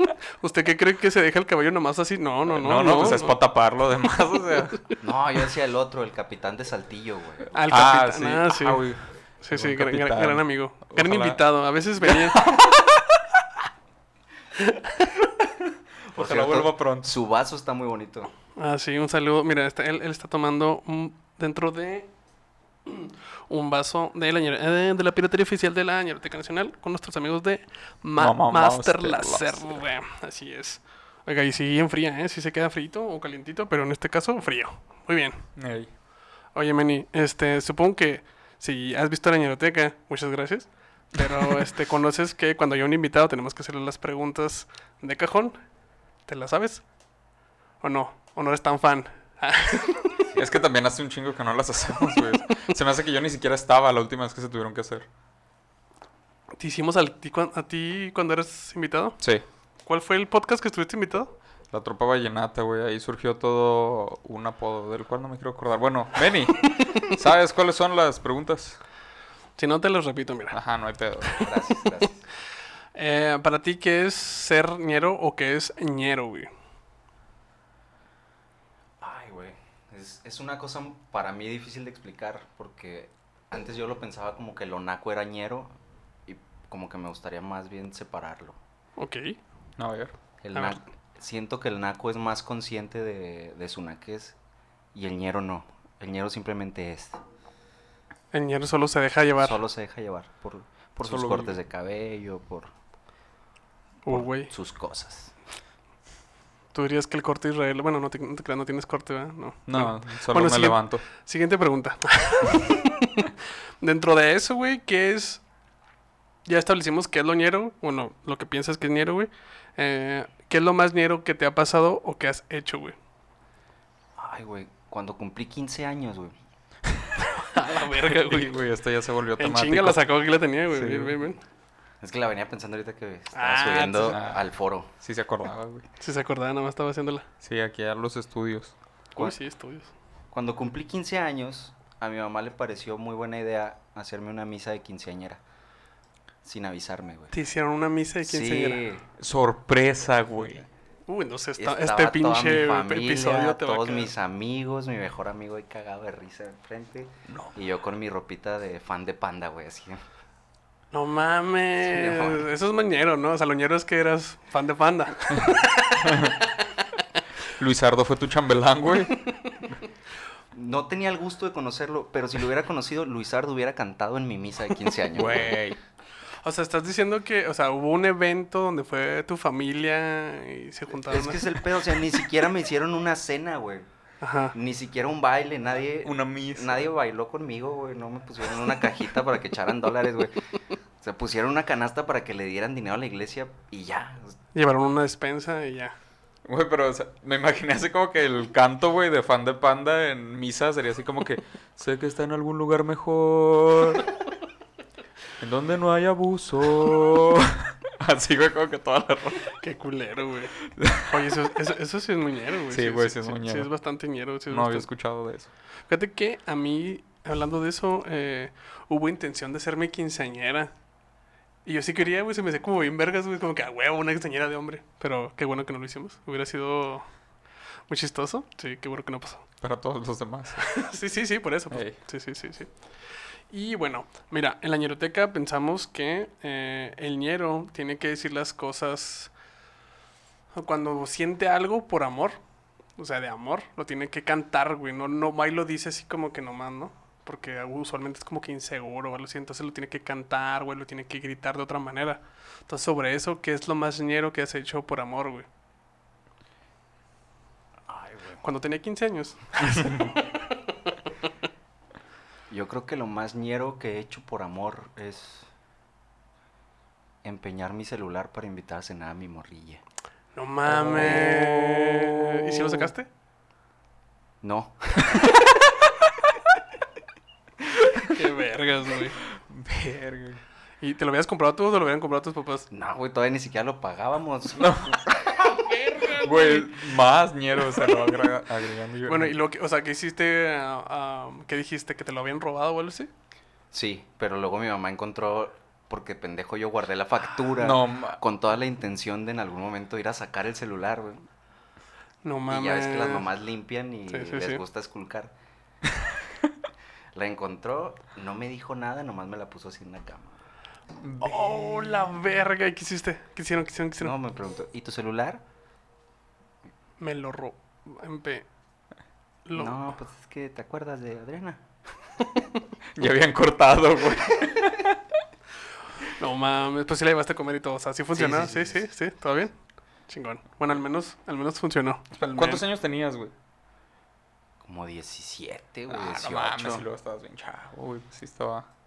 ¿Usted qué cree que se deja el cabello nomás así? No, no, no. no, pues es para tapar lo demás, o sea. No, yo decía el otro, el capitán de Saltillo, güey. Al Ah, capitán. sí. Ah, sí. Ah, güey. Sí, sí, Buen gran, gran- capitán. gran amigo. Gran Ojalá. invitado. A veces venía. Por Ojalá cierto, vuelva pronto. Su vaso está muy bonito. ah, sí, un saludo. Mira, está- él, él está tomando un- dentro de un vaso de la, ñer- eh, de la piratería oficial de la Ñeroteca Nacional con nuestros amigos de Ma- Mamá Master Master Lacer. güey. Así es. Oiga, y sí enfría, ¿eh? Sí se queda frito o calientito, pero en este caso frío. Muy bien. Ey. Oye, Meni, este, supongo que si has visto la ñeroteca, muchas gracias. Pero este, conoces que cuando hay un invitado tenemos que hacerle las preguntas de cajón. ¿Te las sabes? ¿O no? ¿O no eres tan fan? Ah, Es que también hace un chingo que no las hacemos, güey. Se me hace que yo ni siquiera estaba la última vez que se tuvieron que hacer. ¿Te hicimos al- ti cuan- a ti cuando eres invitado? Sí. ¿Cuál fue el podcast que estuviste invitado? La tropa vallenata, güey. Ahí surgió todo un apodo del cual no me quiero acordar. Bueno, Benny, ¿sabes cuáles son las preguntas? Si no, te los repito, mira. Ajá, no hay pedo. Gracias, gracias. Eh, ¿Para ti qué es ser ñero o qué es ñero, güey? Ay, güey. Es, es una cosa m- para mí difícil de explicar porque antes yo lo pensaba como que lo naco era ñero y como que me gustaría más bien separarlo. Ok. No, a ver. El A na- ver. siento que el naco es más consciente de, de su naquez y el ñero no. El ñero simplemente es. El ñero solo se deja llevar. Solo se deja llevar por, por sus Solo cortes vive. de cabello, por Uh, güey. sus cosas. Tú dirías que el corte de Israel... Bueno, no te, no te creas, no tienes corte, ¿verdad? No. No, solo Bueno, me sí. levanto. Siguiente pregunta. Dentro de eso, güey, ¿qué es? Ya establecimos qué es lo ñero. Bueno, lo que piensas que es ñero, güey. Eh, ¿Qué es lo más ñero que te ha pasado o que has hecho, güey? Ay, güey. Cuando cumplí 15 años, güey. A la verga, Sí, güey, esto ya se volvió En temático. chinga la sacó, aquí la tenía, güey. Sí, bien, güey. bien, bien. Es que la venía pensando ahorita que estaba Ah, subiendo entonces- ah. al foro. Sí se acordaba, güey. Si se acordaba, nada más estaba haciéndola. Sí, aquí a los estudios. Uy, ¿Cuál? sí, estudios. Cuando cumplí 15 años, a mi mamá le pareció muy buena idea hacerme una misa de quinceañera. sin avisarme, güey. Te hicieron una misa de quinceañera. Sí, Sorpresa, güey. Uy, no sé, esta- estaba este toda pinche mi familia, episodio te va a todos quedar. mis amigos, mi mejor amigo ahí cagado de risa enfrente. Y yo con mi ropita de fan de panda, güey, así. No Sí, no mames. mames. Eso es mañero, ¿no? O sea, lo ñero es que eras fan de panda. Luisardo fue tu chambelán, güey. No tenía el gusto de conocerlo, pero si lo hubiera conocido, Luisardo hubiera cantado en mi misa de 15 años. Güey. O sea, estás diciendo que, o sea, hubo un evento donde fue tu familia y se juntaron. Es que es el pedo, o sea, ni siquiera me hicieron una cena, güey. Ajá. Ni siquiera un baile, nadie. Una misa. Nadie bailó conmigo, güey. No me pusieron una cajita para que echaran dólares, güey. O sea, pusieron una canasta para que le dieran dinero a la iglesia y ya. Llevaron una despensa y ya. Güey, pero o sea, me imaginé así como que el canto, güey, de fan de panda en misa sería así como que sé que está en algún lugar mejor. En donde no hay abuso. Así, güey, como que toda la ropa. Qué culero, güey. Oye, eso, eso, eso sí es muñero, güey. Sí, güey, sí es Sí, muñero. es bastante ñero. sí es No había bastante- escuchado de eso. Fíjate que a mí, hablando de eso, eh, hubo intención de hacerme quinceañera. Y yo sí quería, güey, se me hacía como bien vergas, güey, como que a huevo, una quinceañera de hombre. Pero qué bueno que no lo hicimos. Hubiera sido muy chistoso. Sí, qué bueno que no pasó. Para todos los demás. sí, sí, sí, por eso. pues. Ey. Sí, sí, sí, sí. Y bueno, mira, en la ñeroteca pensamos que eh, el ñero tiene que decir las cosas cuando siente algo por amor, o sea, de amor, lo tiene que cantar, güey, no, no va y lo dice así como que nomás, ¿no? Porque usualmente es como que inseguro o algo así, entonces lo tiene que cantar, güey, lo tiene que gritar de otra manera. Entonces, sobre eso, ¿qué es lo más ñero que has hecho por amor, güey? Cuando tenía 15 años. Yo creo que lo más ñero que he hecho por amor es empeñar mi celular para invitar a cenar a mi morrilla. No mames. ¿Y si lo sacaste? No, Qué vergas, güey. Verga. ¿Y te lo habías comprado tú o te lo habían comprado tus papás? no, güey, todavía ni siquiera lo pagábamos. Güey, más ñero se lo va agra- agregando yo. Bueno, y lo que, o sea, ¿qué hiciste? ah, ah, ¿Qué dijiste? ¿Que te lo habían robado o algo así? Sí, pero luego mi mamá encontró, porque pendejo yo guardé la factura No, ma- con toda la intención de en algún momento ir a sacar el celular, güey. No mames. Y ya ves que las mamás limpian y Sí, sí, les sí. gusta esculcar. la encontró, no me dijo nada, nomás me la puso así en la cama. Oh, la verga. ¿Y qué hiciste? ¿Qué hicieron? ¿Qué hicieron? ¿Qué No, hicieron? me preguntó, ¿y tu celular? Me lo robó. Lo... No, pues es que te acuerdas de Adriana. ya habían cortado, güey. No mames. Pues sí la llevaste a comer y todo. O sea, sí funcionó. Sí, sí, sí, sí. sí, ¿Todo bien? Chingón. Bueno, al menos, al menos funcionó. ¿Cuántos años tenías, güey? Como 17, güey, Ah, no 18. mames, y luego estabas bien chavo, güey. pues Sí estaba...